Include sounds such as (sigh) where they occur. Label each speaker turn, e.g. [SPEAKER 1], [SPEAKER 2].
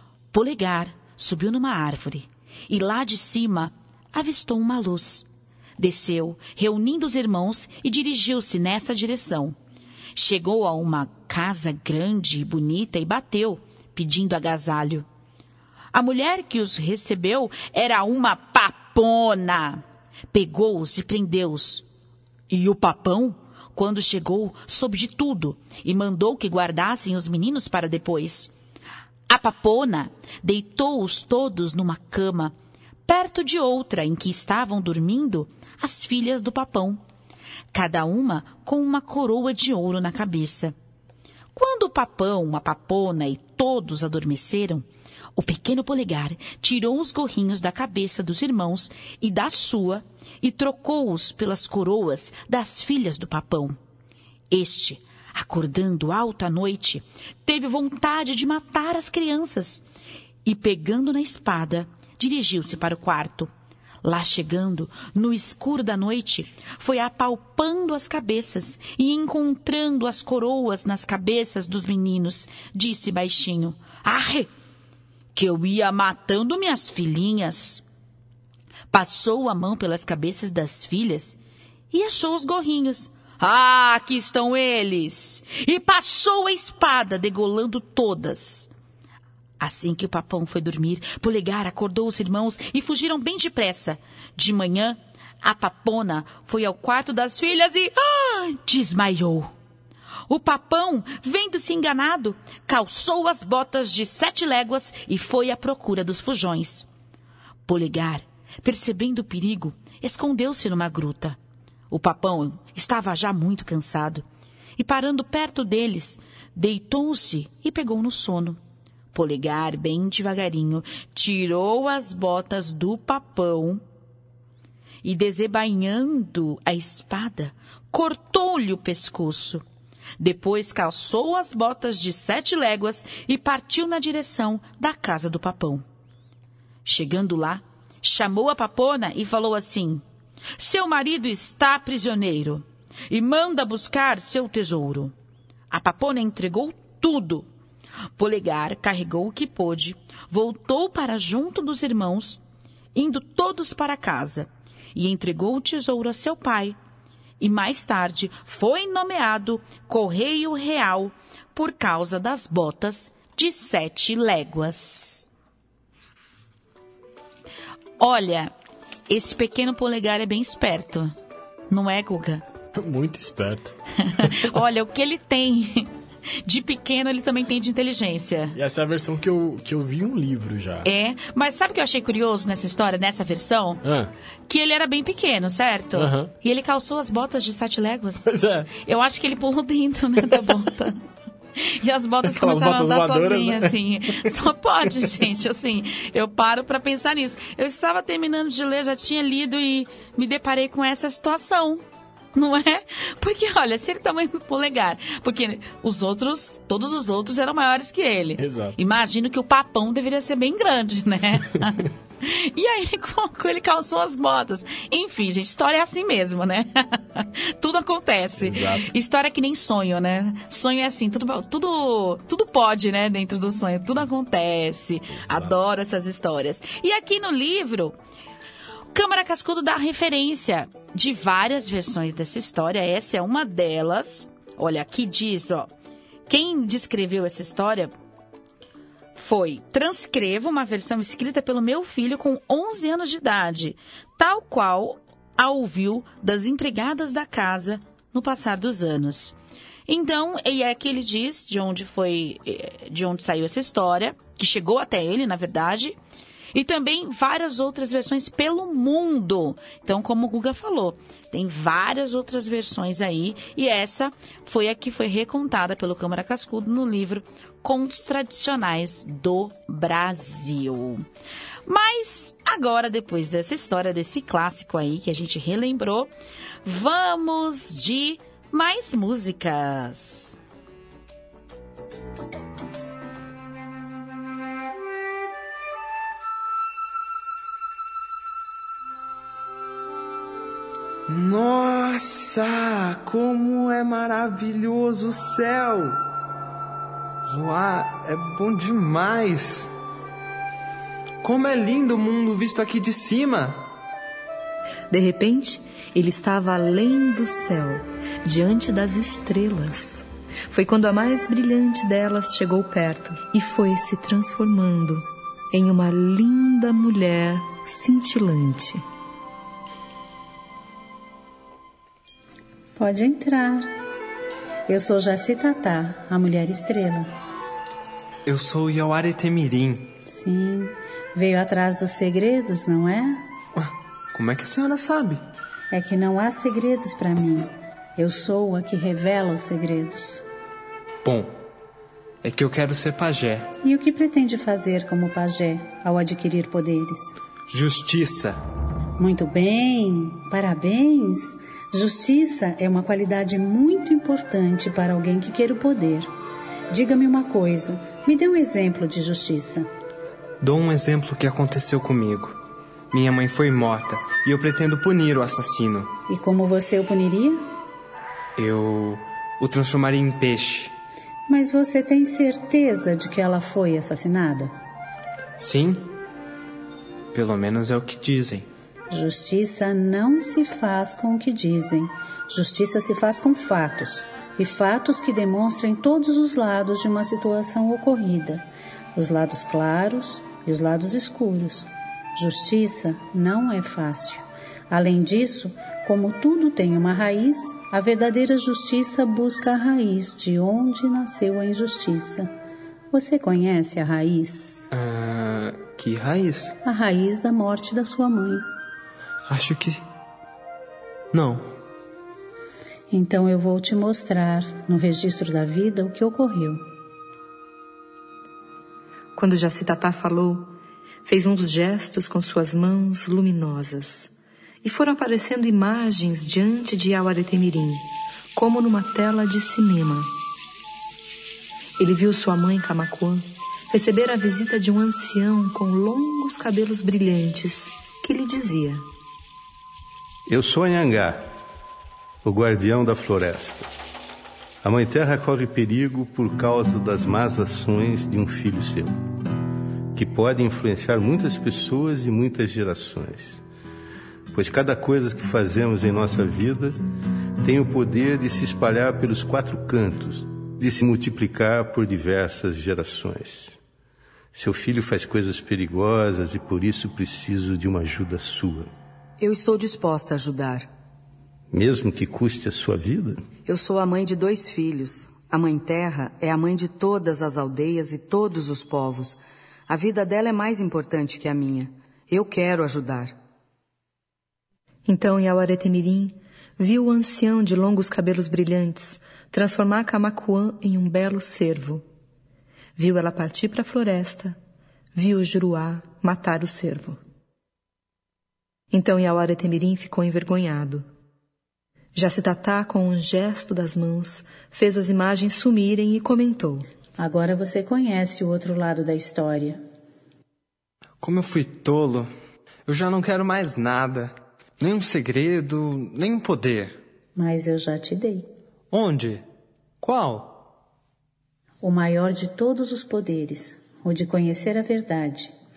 [SPEAKER 1] Polegar subiu numa árvore e lá de cima avistou uma luz. Desceu, reunindo os irmãos e dirigiu-se nessa direção. Chegou a uma casa grande e bonita e bateu, pedindo agasalho. A mulher que os recebeu era uma papona. Pegou-os e prendeu-os. E o papão, quando chegou, soube de tudo e mandou que guardassem os meninos para depois. A papona deitou-os todos numa cama, perto de outra em que estavam dormindo as filhas do papão, cada uma com uma coroa de ouro na cabeça. Quando o papão, a papona e todos adormeceram, o pequeno polegar tirou os gorrinhos da cabeça dos irmãos e da sua e trocou-os pelas coroas das filhas do papão. Este, acordando alta noite, teve vontade de matar as crianças e, pegando na espada, dirigiu-se para o quarto. Lá chegando, no escuro da noite, foi apalpando as cabeças e encontrando as coroas nas cabeças dos meninos, disse baixinho: Arre! que eu ia matando minhas filhinhas. Passou a mão pelas cabeças das filhas e achou os gorrinhos. Ah, aqui estão eles! E passou a espada, degolando todas. Assim que o papão foi dormir, Polegar acordou os irmãos e fugiram bem depressa. De manhã, a papona foi ao quarto das filhas e ah, desmaiou. O papão, vendo-se enganado, calçou as botas de sete léguas e foi à procura dos fujões. Polegar, percebendo o perigo, escondeu-se numa gruta. O papão estava já muito cansado e, parando perto deles, deitou-se e pegou no sono. Polegar, bem devagarinho, tirou as botas do papão e, desebainhando a espada, cortou-lhe o pescoço. Depois calçou as botas de sete léguas e partiu na direção da casa do papão. Chegando lá, chamou a papona e falou assim: Seu marido está prisioneiro e manda buscar seu tesouro. A papona entregou tudo Polegar carregou o que pôde, voltou para junto dos irmãos, indo todos para casa, e entregou o tesouro a seu pai. E mais tarde foi nomeado Correio Real por causa das botas de sete léguas. Olha, esse pequeno polegar é bem esperto, não é, Guga?
[SPEAKER 2] Muito esperto. (laughs)
[SPEAKER 1] Olha, o que ele tem de pequeno ele também tem de inteligência.
[SPEAKER 2] E essa é a versão que eu, que eu vi um livro já.
[SPEAKER 1] É, mas sabe o que eu achei curioso nessa história, nessa versão?
[SPEAKER 2] Ah.
[SPEAKER 1] Que ele era bem pequeno, certo?
[SPEAKER 2] Aham.
[SPEAKER 1] E ele calçou as botas de sete léguas.
[SPEAKER 2] Pois é.
[SPEAKER 1] Eu acho que ele pulou dentro, né, da bota. E as botas
[SPEAKER 2] Aquelas
[SPEAKER 1] começaram
[SPEAKER 2] botas
[SPEAKER 1] a andar sozinhas,
[SPEAKER 2] né?
[SPEAKER 1] assim. Só pode, gente, assim. Eu paro pra pensar nisso. Eu estava terminando de ler, já tinha lido e me deparei com essa situação. (laughs) Não é? Porque, olha, se ele tamanho do polegar. Porque os outros, todos os outros eram maiores que ele.
[SPEAKER 2] Exato.
[SPEAKER 1] Imagino que o papão deveria ser bem grande, né? (laughs) E aí ele colocou, ele calçou as botas. Enfim, gente, história é assim mesmo, né? (laughs) tudo acontece.
[SPEAKER 2] Exato.
[SPEAKER 1] História é que nem sonho, né? Sonho é assim, tudo, tudo, tudo pode, né? Dentro do sonho, tudo acontece. Adoro essas histórias. E aqui no livro, Câmara Cascudo dá referência de várias versões dessa história. Essa é uma delas. Olha, aqui diz, ó. Quem descreveu essa história foi: transcrevo uma versão escrita pelo meu filho com 11 anos de idade, tal qual a ouviu das empregadas da casa no passar dos anos. Então, e é que ele diz de onde foi, eh, de onde saiu essa história, que chegou até ele, na verdade, e também várias outras versões pelo mundo. Então, como o Guga falou, tem várias outras versões aí, e essa foi a que foi recontada pelo Câmara Cascudo no livro Contos Tradicionais do Brasil. Mas agora, depois dessa história, desse clássico aí que a gente relembrou, vamos de mais músicas.
[SPEAKER 3] Nossa, como é maravilhoso o céu! Voar é bom demais! Como é lindo o mundo visto aqui de cima!
[SPEAKER 4] De repente, ele estava além do céu, diante das estrelas. Foi quando a mais brilhante delas chegou perto e foi se transformando em uma linda mulher cintilante.
[SPEAKER 5] Pode entrar. Eu sou Jacitatá, a mulher estrela.
[SPEAKER 3] Eu sou Yaware Temirim.
[SPEAKER 5] Sim, veio atrás dos segredos, não é?
[SPEAKER 3] Como é que a senhora sabe?
[SPEAKER 5] É que não há segredos para mim. Eu sou a que revela os segredos.
[SPEAKER 3] Bom, é que eu quero ser pajé.
[SPEAKER 5] E o que pretende fazer como pajé ao adquirir poderes?
[SPEAKER 3] Justiça.
[SPEAKER 5] Muito bem, parabéns. Justiça é uma qualidade muito importante para alguém que quer o poder. Diga-me uma coisa, me dê um exemplo de justiça.
[SPEAKER 3] Dou um exemplo que aconteceu comigo. Minha mãe foi morta e eu pretendo punir o assassino.
[SPEAKER 5] E como você o puniria?
[SPEAKER 3] Eu o transformaria em peixe.
[SPEAKER 5] Mas você tem certeza de que ela foi assassinada?
[SPEAKER 3] Sim. Pelo menos é o que dizem.
[SPEAKER 5] Justiça não se faz com o que dizem. Justiça se faz com fatos. E fatos que demonstrem todos os lados de uma situação ocorrida: os lados claros e os lados escuros. Justiça não é fácil. Além disso, como tudo tem uma raiz, a verdadeira justiça busca a raiz de onde nasceu a injustiça. Você conhece a raiz?
[SPEAKER 3] Ah, que raiz?
[SPEAKER 5] A raiz da morte da sua mãe.
[SPEAKER 3] Acho que. Não.
[SPEAKER 5] Então eu vou te mostrar no registro da vida o que ocorreu.
[SPEAKER 4] Quando Jacitatá falou, fez um dos gestos com suas mãos luminosas e foram aparecendo imagens diante de Yawaretemirim, como numa tela de cinema. Ele viu sua mãe Camacuã receber a visita de um ancião com longos cabelos brilhantes que lhe dizia:
[SPEAKER 6] Eu sou Anhangá, o guardião da floresta. A Mãe Terra corre perigo por causa das más ações de um filho seu, que pode influenciar muitas pessoas e muitas gerações. Pois cada coisa que fazemos em nossa vida tem o poder de se espalhar pelos quatro cantos, de se multiplicar por diversas gerações. Seu filho faz coisas perigosas e por isso preciso de uma ajuda sua.
[SPEAKER 7] Eu estou disposta a ajudar.
[SPEAKER 6] Mesmo que custe a sua vida?
[SPEAKER 7] Eu sou a mãe de dois filhos. A Mãe Terra é a mãe de todas as aldeias e todos os povos. A vida dela é mais importante que a minha. Eu quero ajudar.
[SPEAKER 4] Então Yawaretemirim viu o ancião de longos cabelos brilhantes transformar Camacuã em um belo cervo. Viu ela partir para a floresta. Viu o Juruá matar o cervo. Então Yawaretemirim ficou envergonhado. Jacitatá, com um gesto das mãos, fez as imagens sumirem e comentou.
[SPEAKER 5] Agora você conhece o outro lado da história.
[SPEAKER 3] Como eu fui tolo. Eu já não quero mais nada. Nem um segredo, nem um poder.
[SPEAKER 5] Mas eu já te dei.
[SPEAKER 3] Onde? Qual?
[SPEAKER 5] O maior de todos os poderes, o de conhecer a verdade.